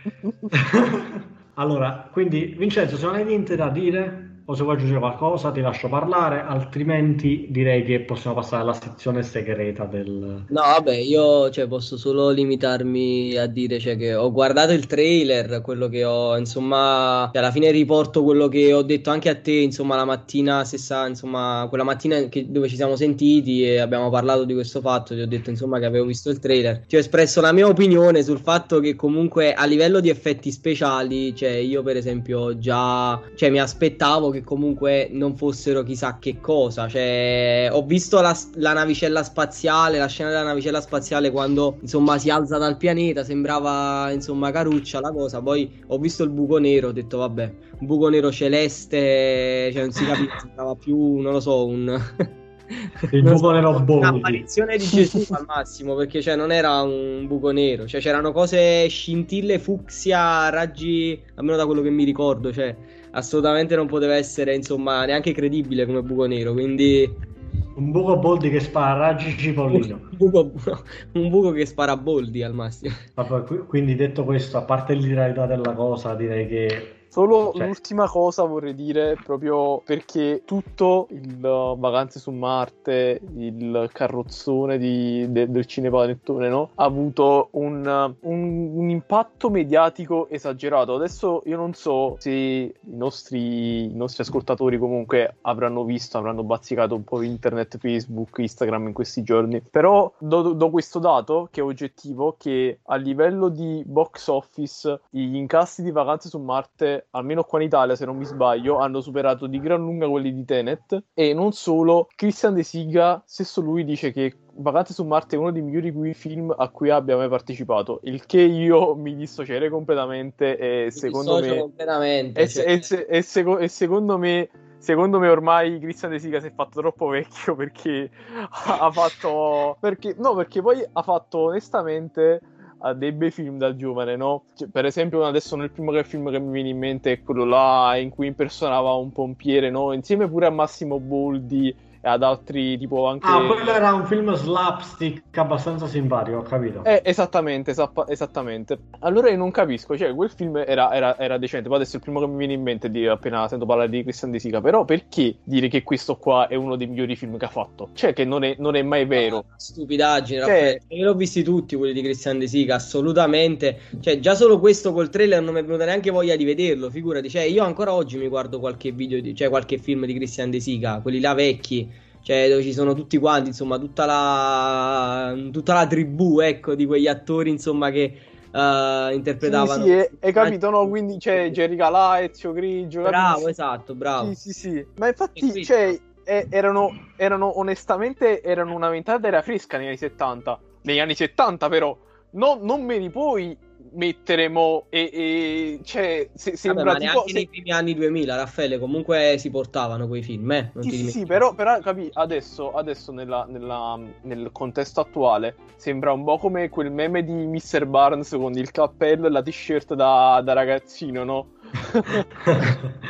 allora, quindi Vincenzo, se non hai niente da dire, o se vuoi aggiungere qualcosa ti lascio parlare, altrimenti direi che possiamo passare alla sezione segreta del... No, vabbè, io cioè, posso solo limitarmi a dire cioè, che ho guardato il trailer, quello che ho, insomma, cioè, alla fine riporto quello che ho detto anche a te, insomma, la mattina stessa, insomma, quella mattina che, dove ci siamo sentiti e abbiamo parlato di questo fatto, ti ho detto, insomma, che avevo visto il trailer. Ti ho espresso la mia opinione sul fatto che comunque a livello di effetti speciali, cioè, io per esempio già, cioè, mi aspettavo che comunque non fossero chissà che cosa. Cioè, ho visto la, la, navicella spaziale, la scena della navicella spaziale quando insomma si alza dal pianeta, sembrava insomma caruccia la cosa. Poi ho visto il buco nero, ho detto vabbè, un buco nero celeste, cioè non si capiva, sembrava più, non lo so, un... il buco nero Boldi un'apparizione di Gesù al massimo perché cioè, non era un buco nero cioè c'erano cose scintille fucsia raggi almeno da quello che mi ricordo cioè assolutamente non poteva essere, insomma, neanche credibile come buco nero. Quindi. Un buco Boldi che spara raggi cipollino. un, buco, un buco che spara Boldi al massimo. Vabbè, quindi detto questo, a parte l'irrealità della cosa, direi che Solo cioè. l'ultima cosa vorrei dire, proprio perché tutto il Vacanze su Marte, il carrozzone di, de, del cinepanettone, no? Ha avuto un, un, un, impatto mediatico esagerato. Adesso io non so se i nostri, i nostri ascoltatori comunque avranno visto, avranno bazzicato un po' internet, Facebook, Instagram in questi giorni. Però do, do questo dato che è oggettivo, che a livello di box office gli incassi di Vacanze su Marte che almeno qua in Italia, se non mi sbaglio, hanno superato di gran lunga quelli di Tenet. E non solo, Christian De Siga, stesso lui dice che Vacanze su Marte è uno dei migliori film a cui abbia mai partecipato, il che io mi dissocierei completamente e secondo me... completamente. E, cioè... e, e, e, seco- secondo me secondo me ormai Christian De Sica si è fatto troppo vecchio perché ha fatto perché no perché poi ha fatto onestamente dei bei film da giovane no? Cioè, per esempio adesso nel primo film che mi viene in mente è quello là in cui impersonava un pompiere no? Insieme pure a Massimo Boldi ad altri tipo anche... Ah, quello era un film slapstick abbastanza simpatico, ho capito. Eh, esattamente, esappa- esattamente. Allora io non capisco, cioè quel film era, era, era, decente, poi adesso è il primo che mi viene in mente di, appena sento parlare di Christian De Sica, però perché dire che questo qua è uno dei migliori film che ha fatto? Cioè che non è, non è mai vero. Ah, stupidaggine, cioè... io l'ho visti tutti quelli di Christian De Sica, assolutamente. Cioè già solo questo col trailer non mi è venuta neanche voglia di vederlo, figurati. Cioè io ancora oggi mi guardo qualche video, di, cioè qualche film di Christian De Sica, quelli là vecchi cioè dove ci sono tutti quanti, insomma, tutta la, tutta la tribù, ecco, di quegli attori, insomma, che uh, interpretavano. Sì, sì, hai capito, no? Quindi c'è Jerry Calà, Ezio Grigio. Bravo, esatto, bravo. Sì, sì, sì. Ma infatti, cioè, eh, erano, erano, onestamente, erano una ventata era fresca negli anni 70. Negli anni 70, però. No, non me li puoi metteremo e, e cioè se, sembra Vabbè, tipo, se... nei primi anni 2000 Raffaele comunque si portavano quei film eh? sì, sì, sì, però, però capi, adesso, adesso nella, nella, nel contesto attuale sembra un po' come quel meme di Mr. Barnes con il cappello e la t-shirt da, da ragazzino no?